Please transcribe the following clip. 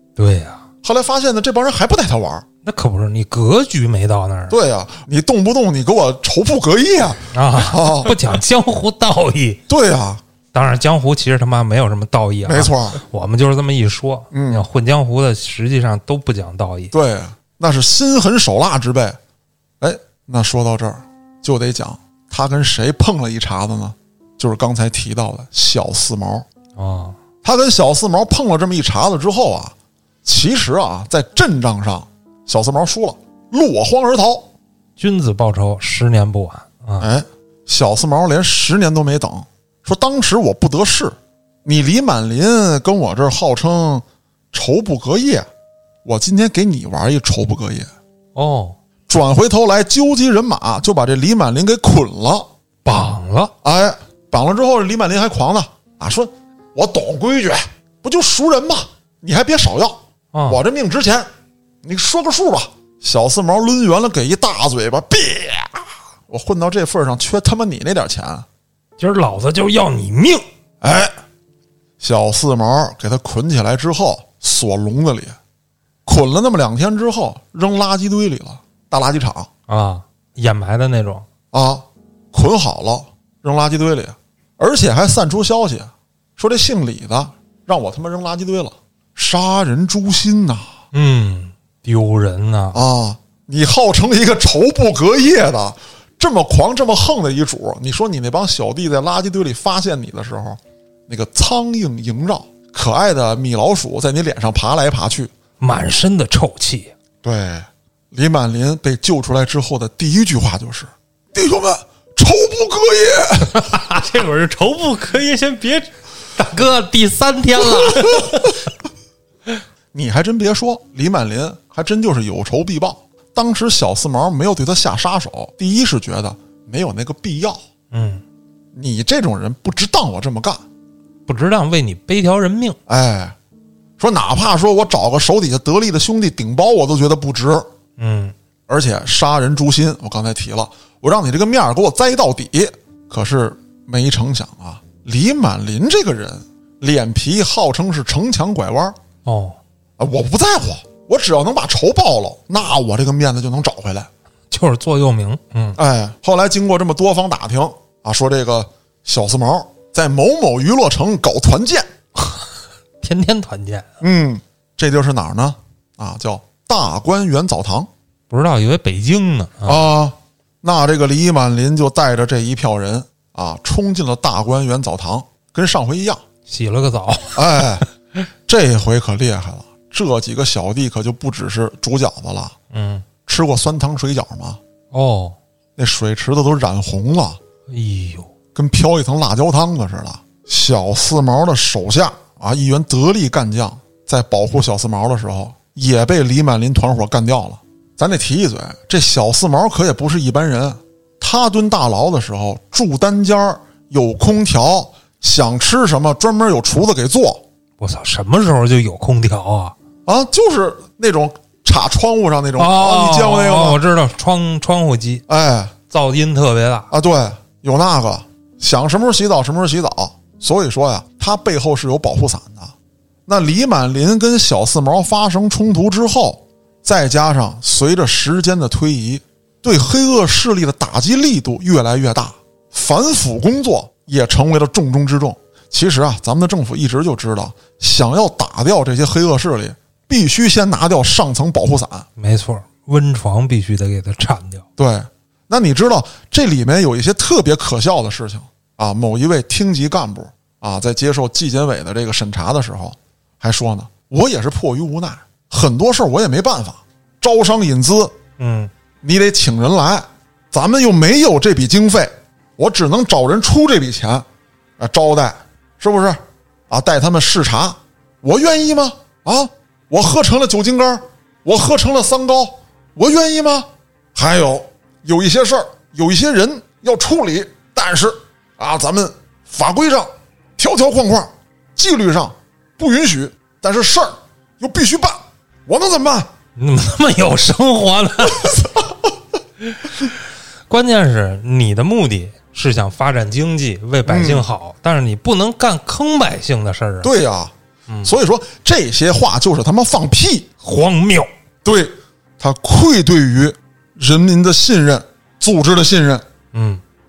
对呀、后来发现呢，这帮人还不带他玩儿。那可不是，你格局没到那儿对呀、你动不动你给我仇富隔夜啊！啊，不讲江湖道义。对呀、当然，江湖其实他妈没有什么道义啊，没，错， 我们就是这么一说。嗯你看混江湖的实际上都不讲道义。对，那是心狠手辣之辈。哎，那说到这儿，就得讲他跟谁碰了一茬子呢？就是刚才提到的小四毛。啊，他跟小四毛碰了这么一茬子之后啊，其实啊，在阵仗上，小四毛输了，落荒而逃。君子报仇，十年不晚啊。哎，小四毛连十年都没等，说当时我不得势，你李满林跟我这儿号称仇不隔夜，我今天给你玩一仇不隔夜，哦，转回头来纠集人马就把这李满林给捆了。绑了，哎，绑了之后，李满林还狂呢啊，说我懂规矩，不就赎人吗？你还别少要，啊我这命值钱，你说个数吧。小四毛抡圆了，给一大嘴巴，啪！我混到这份儿上，缺他妈你那点钱。今儿老子就要你命！哎，小四毛给他捆起来之后，锁笼子里，捆了那么两天之后，扔垃圾堆里了，大垃圾场啊，掩埋的那种。啊，捆好了，扔垃圾堆里，而且还散出消息，说这姓李的让我他妈扔垃圾堆了，杀人诛心呐、嗯，丢人呐、啊，你号称一个仇不隔夜的，这么狂这么横的一主，你说你那帮小弟在垃圾堆里发现你的时候，那个苍蝇萦绕，可爱的米老鼠在你脸上爬来爬去。满身的臭气。对，李满林被救出来之后的第一句话就是：“弟兄们，仇不隔夜。”啊这会儿仇不可以先别大哥，第三天 了，你还真别说，李满林还真就是有仇必报。当时小四毛没有对他下杀手，第一是觉得没有那个必要。嗯，你这种人不值当我这么干，不值当为你背条人命。哎，说哪怕说我找个手底下得力的兄弟顶包，我都觉得不值。嗯，而且杀人诛心，我刚才提了，我让你这个面儿给我栽到底。可是没成想啊，李满林这个人脸皮号称是城墙拐弯儿哦，啊，我不在乎，我只要能把仇报了，那我这个面子就能找回来。就是座右铭。嗯，哎，后来经过这么多方打听啊，说这个小四毛在某某娱乐城搞团建，天天团建，嗯，这地儿是哪儿呢？啊，叫大观园澡堂不知道以为北京呢。啊啊。那这个李满林就带着这一票人啊，冲进了大观园澡堂，跟上回一样。洗了个澡，哎，这回可厉害了，这几个小弟可就不只是煮饺子了，嗯，吃过酸汤水饺吗？哦，那水池子都染红了，哎呦，跟飘一层辣椒汤子似的。小四毛的手下啊，一员得力干将，在保护小四毛的时候，也被李满林团伙干掉了。咱得提一嘴，这小四毛可也不是一般人，他蹲大牢的时候住单间儿，有空调，想吃什么专门有厨子给做我操，什么时候就有空调啊？啊，就是那种插窗户上那种、哦啊，，你见过那个哦我吗？知道，窗窗户机哎，噪音特别大。啊，对，有那个想什么时候洗澡什么时候洗澡。所以说呀，他背后是有保护伞的。那李满林跟小四毛发生冲突之后，再加上随着时间的推移，对黑恶势力的打击力度越来越大，反腐工作也成为了重中之重。其实啊，咱们的政府一直就知道，想要打掉这些黑恶势力，必须先拿掉上层保护伞。没错，温床必须得给它铲掉。对，那你知道这里面有一些特别可笑的事情啊？某一位厅级干部啊，在接受纪检委的这个审查的时候，还说呢：“我也是迫于无奈，很多事儿我也没办法，招商引资嗯，你得请人来，咱们又没有这笔经费，我只能找人出这笔钱，啊，招待是不是？啊，带他们视察，我愿意吗？啊，我喝成了酒精肝，我喝成了三高，我愿意吗？还有有一些事儿，有一些人要处理，但是啊，咱们法规上条条框框，纪律上不允许，但是事儿又必须办，我能怎么办？你怎么那么有生 活呢？关键是你的目的是想发展经济，为百姓好，但是你不能干坑百姓的事儿嗯啊，对呀、所以说这些话就是他妈放屁。荒谬。对他愧对于人民的信任、组织的信任。嗯，